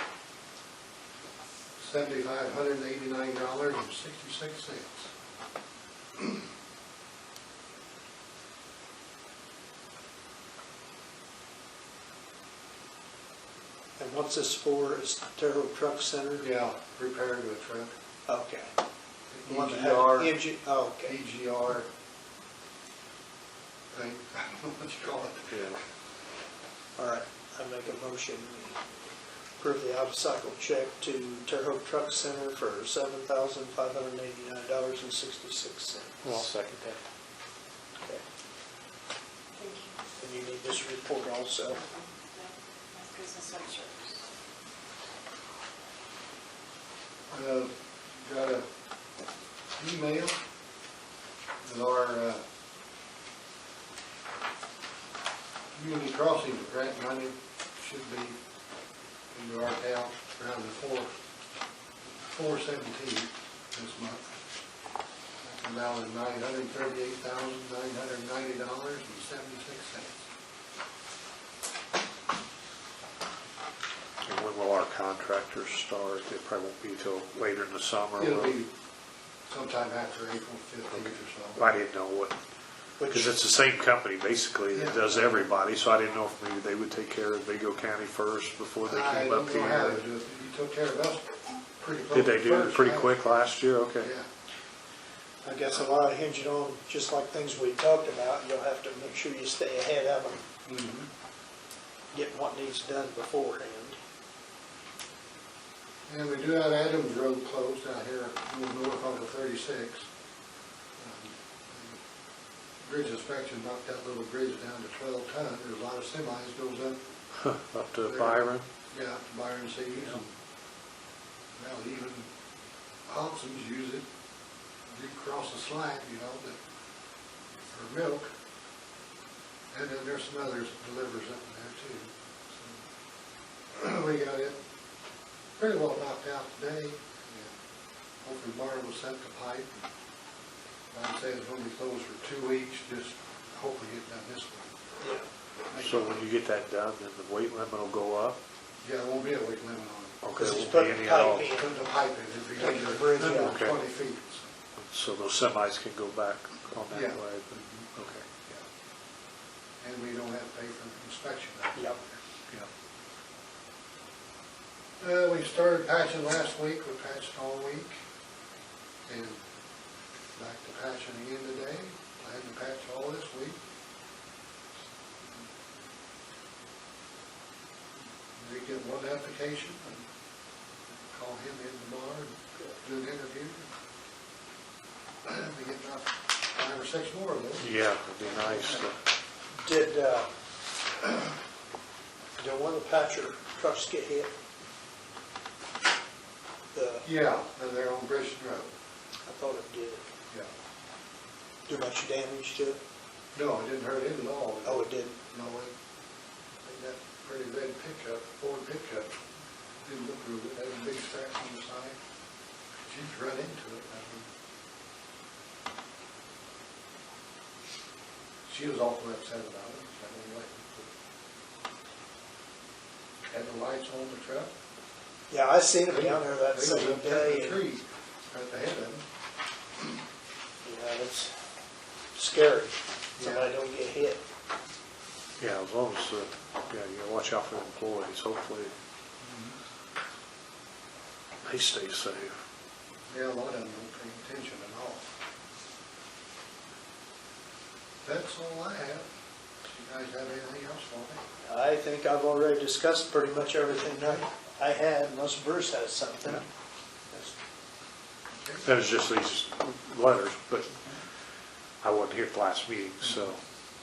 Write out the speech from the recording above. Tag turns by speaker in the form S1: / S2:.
S1: Seventy-five hundred and eighty-nine dollars and sixty-six cents.
S2: And what's this for, is the Terrell Truck Center?
S1: Yeah, repair to a truck.
S2: Okay. The one that
S3: E
S2: had-
S1: EGR,
S2: EG oh, okay.
S1: EGR. Thing, I don't know what you call it.
S2: All right, I make a motion, we approve the out-of-cycle check to Terrell Truck Center for seven thousand five hundred eighty-nine dollars and sixty-six
S3: I'll
S2: cents.
S3: second that.
S2: Okay. And you need this report also.
S4: That's business insurance.
S1: Uh, Got a email that our uh, community crossing grant money should be into our account around the four, four seventeen this month. That's an amount of nine hundred thirty-eight thousand, nine hundred ninety dollars and seventy-six cents.
S3: And when will our contractors start? It probably won't be till later in the summer.
S1: It'll
S3: will it?
S1: be sometime after April fifteenth or so.
S3: I didn't know what, because it's the same company basically that does everybody, so I didn't know if maybe they would take care of Vigo County first before they
S1: I
S3: came up
S1: don't know how
S3: here.
S1: they do it. You took care of us pretty close.
S3: Did they do it
S1: first,
S3: pretty
S1: right?
S3: quick last year? Okay.
S1: Yeah.
S2: I guess a lot of hinging on, just like things we talked about, you'll have to make sure you stay ahead of them,
S1: Mhm.
S2: get what needs done beforehand.
S1: And we do have Adams Road closed out here, a little north on the thirty-six. Um, the Bridge inspection knocked that little bridge down to twelve ton. There's a lot of semis goes up,
S3: Up to
S1: There.
S3: Byron?
S1: yeah, to Byron Cities and, well, even Hobson's use it. You cross the slack, you know, that, for milk. And then there's some others that delivers up in there too. So, We got it pretty well knocked out today. and Hopefully Byron will set the pipe. Like I say, it's only closed for two weeks, just hopefully get done this one.
S2: Yeah.
S3: So when you get that done, then the weight limit will go up?
S1: Yeah, it won't be a week limit on it.
S3: Okay,
S2: Because
S3: there
S2: he's putting
S3: won't be any at all.
S2: pipe in.
S1: Put the pipe in, it'd be
S2: Take
S1: under,
S2: the bridge
S1: under
S2: out.
S1: twenty feet. so,
S3: So those semis can go back on that way?
S1: Yeah.
S3: but- Okay,
S1: yeah. And we don't have to pay for inspection.
S2: Yep.
S3: yeah.
S1: Uh, we started patching last week, we patched all week, and back to patching again today, plan to patch all this week. We get one application, and call him in tomorrow, and do an interview. We get about five or six more of those.
S3: Yeah, it'd be nice to.
S2: Did, uh, did one of the Patcher trucks get hit? The,
S1: Yeah, and they're on Bridgeton Road.
S2: I thought it did.
S1: Yeah.
S2: Do much damage to it?
S1: No, it didn't hurt him at all.
S2: Oh, it didn't.
S1: No, it, it got pretty red pickup, Ford pickup, didn't look real good, had a big scratch on the side. She's run into it, I mean. She was awful upset about it, so I mean, like, had the lights on the truck.
S2: Yeah, I seen it down there that
S1: They was
S2: same
S1: up there in
S2: day.
S1: the
S2: and-
S1: Tree, at the head of them.
S2: Yeah, that's scary. Somebody don't get hit.
S3: Yeah, as long as, uh, yeah, you gotta watch out for employees, hopefully
S2: Mm-hmm.
S3: they stay safe.
S1: Yeah, a lot of them don't pay attention at all. That's all I have. You guys have anything else for me?
S2: I think I've already discussed pretty much everything I, I had, unless Bruce has something.
S3: That was just these letters, but I wasn't here at the last meeting, so.